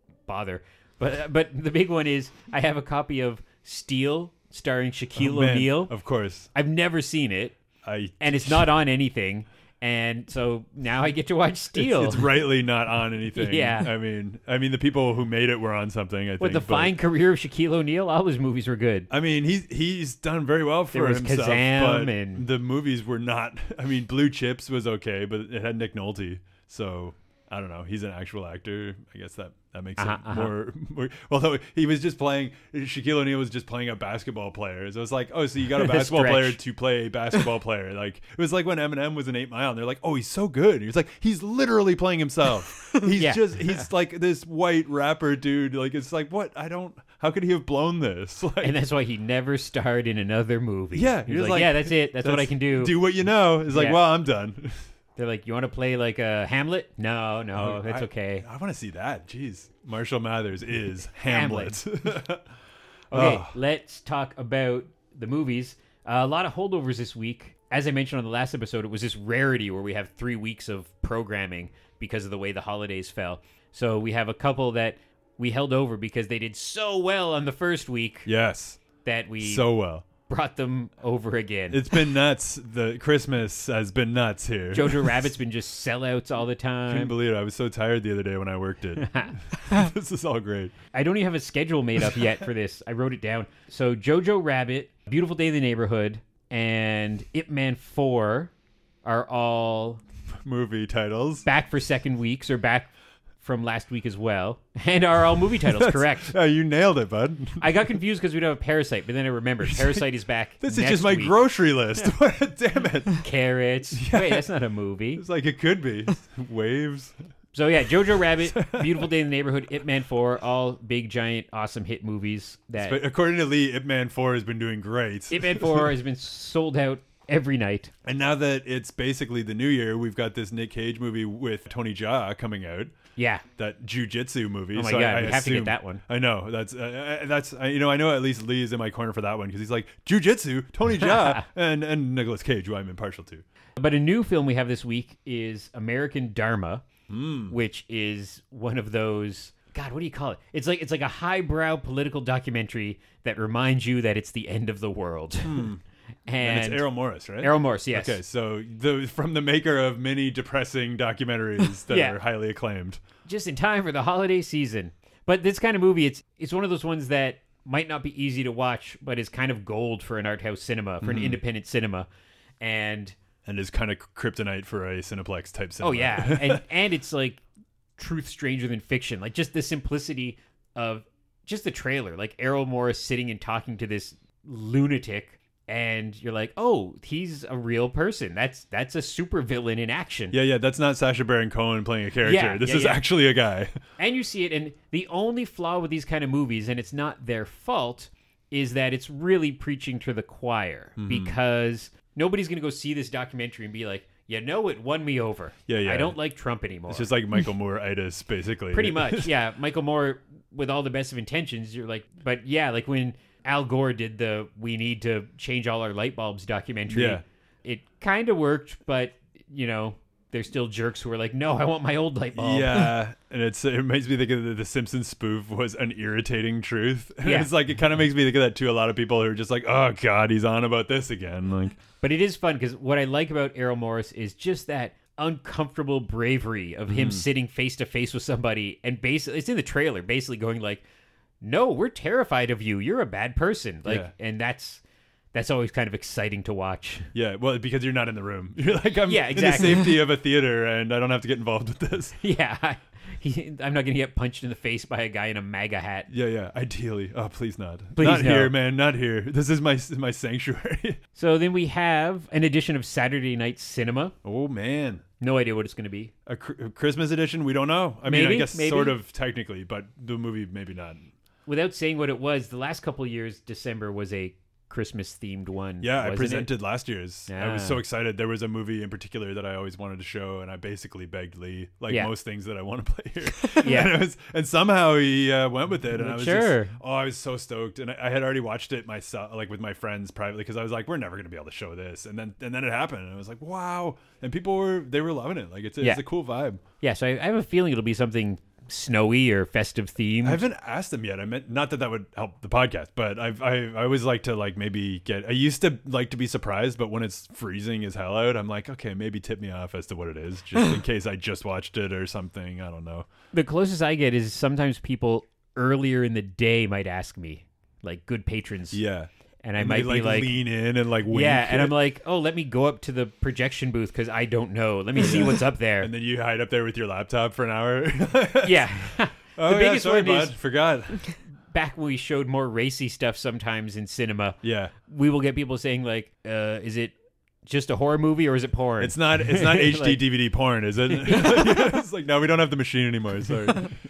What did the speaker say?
bother. But uh, but the big one is I have a copy of Steel starring Shaquille Oh, man. O'Neal. Of course. I've never seen it, I. and it's not on anything, and so now I get to watch It's, Steel. it's rightly not on anything. Yeah. I mean, I mean, the people who made it were on something. I think. With the but- fine career of Shaquille O'Neal, all his movies were good. I mean, he's he's done very well for There was himself, Kazam but and- the movies were not. I mean, Blue Chips was okay, but it had Nick Nolte, so I don't know. He's an actual actor. I guess that that makes Uh-huh, it uh-huh. more, more. Although he was just playing, Shaquille O'Neal was just playing a basketball player. So it's like, oh, so you got a basketball Stretch. player to play a basketball player. Like it was like when Eminem was in Eight Mile, and they're like, oh, he's so good. And he's like, he's literally playing himself. He's Yeah. just he's like this white rapper dude. Like it's like what I don't. How could he have blown this? Like, and that's why he never starred in another movie. Yeah, he you're was like, like, yeah, that's it. That's, what I can do. Do what you know. It's like, Yeah. well, I'm done. They're like, you want to play like a Hamlet? No, no, that's I- Oh, okay. I want to see that. Jeez. Marshall Mathers is Hamlet. Hamlet. Okay, Oh. let's talk about the movies. Uh, a lot of holdovers this week. As I mentioned on the last episode, it was this rarity where we have three weeks of programming because of the way the holidays fell. So we have a couple that we held over because they did so well on the first week yes. that we So well. brought them over again. It's been nuts. The Christmas has been nuts here. Jojo Rabbit's been just sellouts all the I couldn't time. believe it. I was so tired the other day when I worked it. this is all great. I don't even have a schedule made up yet for this. I wrote it down. So Jojo Rabbit, Beautiful Day in the Neighborhood, and Ip Man 4 are all Movie titles. back for second weeks or back from last week as well. And are all movie titles, correct. Oh, you nailed it, bud. I got confused because we don't have Parasite, but then I remembered Parasite is back. This is next just my week. grocery list. Damn it. Carrots. Wait, that's not a movie. It's like it could be. Waves. So yeah, Jojo Rabbit, Beautiful Day in the Neighborhood, Ip Man 4, all big, giant, awesome hit movies that But according to Lee, Ip Man 4 has been doing great. Ip Man 4 has been sold out every night. And now that it's basically the new year, we've got this Nick Cage movie with Tony Jaa coming out, Yeah. that jujitsu movie. Oh my So God, I, I we have to get assume- that one. I know that's uh, uh, that's I, you know I know at least Lee is in my corner for that one because he's like jujitsu, Tony Jaa, and and Nicolas Cage, who I'm impartial to. But a new film we have this week is American Dharma, Hmm. which is one of those. God, what do you call it? It's like it's like a highbrow political documentary that reminds you that it's the end of the world. Hmm. and it's and Errol Morris, right? Errol Morse. Yes. Okay, so the from the maker of many depressing documentaries that Yeah. are highly acclaimed. just in time for the holiday season. But this kind of movie, it's it's one of those ones that might not be easy to watch, but is kind of gold for an art house cinema, for Hmm. an independent cinema. And and is kind of kryptonite for a Cineplex type cinema. oh yeah, and and it's like truth stranger than fiction. Like just the simplicity of just the trailer, like Errol Morris sitting and talking to this lunatic. And you're like, oh, he's a real person. That's that's a supervillain in action. yeah, yeah. That's not Sasha Baron Cohen playing a character. Yeah, this yeah, is yeah. actually a guy. and you see it and the only flaw with these kind of movies and it's not their fault is that it's really preaching to the choir Mm-hmm. because nobody's going to go see this documentary and be like you know it won me over Yeah, yeah. i don't like trump anymore It's just like Michael Moore itis, basically. pretty much yeah michael moore with all the best of intentions you're like but yeah like when al gore did the we need to change all our light bulbs documentary Yeah. it kind of worked but you know there's still jerks who are like no i want my old light bulb Yeah, and it's it makes me think of the, the Simpsons spoof was an irritating truth. And Yeah. it's like it kind of makes me think of that too. A lot of people who are just like, "Oh God, he's on about this again." Like, But it is fun because what I like about Errol Morris is just that uncomfortable bravery of Mm. him sitting face to face with somebody and basically it's in the trailer basically going like no we're terrified of you you're a bad person like Yeah. and that's that's always kind of exciting to watch yeah, well, because you're not in the room. You're like, I'm Yeah, in exactly. the safety of a theater, and I don't have to get involved with this. yeah I, he, i'm not gonna get punched in the face by a guy in a maga hat Yeah, yeah. Ideally, oh please not, Please, not no. here, man, not here. This is my my sanctuary. so then we have an edition of saturday night cinema oh man. no idea what it's gonna be a, cr- a Christmas edition. We don't know. I mean, I Maybe, guess maybe. sort of technically, but the movie maybe not. without saying what it was the last couple years december was a christmas themed one Yeah, I wasn't it? presented last year's. I was Yeah. so excited. There was a movie in particular that I always wanted to show, and I basically begged Lee, like Yeah. most things that I want to play here. Yeah. and, I was, and somehow he uh, went with it, and I was just- Sure. oh, I was so stoked, and I, I had already watched it myself, like with my friends privately, because I was like, we're never gonna be able to show this, and then and then it happened, and I was like, wow, and people were they were loving it. Like it's a, Yeah. it's a cool vibe. Yeah, so I, I have a feeling it'll be something snowy or festive themed. I haven't asked them yet. I meant not that that would help the podcast, but I've I, I always like to like maybe get. I used to like to be surprised, but when it's freezing as hell out, I'm like, okay, maybe tip me off as to what it is, just in case I just watched it or something. I don't know. the closest I get is sometimes people earlier in the day might ask me, like good patrons, Yeah, and I And might they, like, be like, lean in and like wink. yeah, and I'm like, oh, let me go up to the projection booth because I don't know. Let me see what's up there. and then you hide up there with your laptop for an hour. yeah, oh, the yeah, biggest sorry, one bud. is forgot. back when we showed more racy stuff sometimes in cinema. Yeah, We will get people saying like, uh, is it just a horror movie or is it porn? it's not it's not HD Like- DVD porn, is it? it's like no, we don't have the machine anymore. Sorry.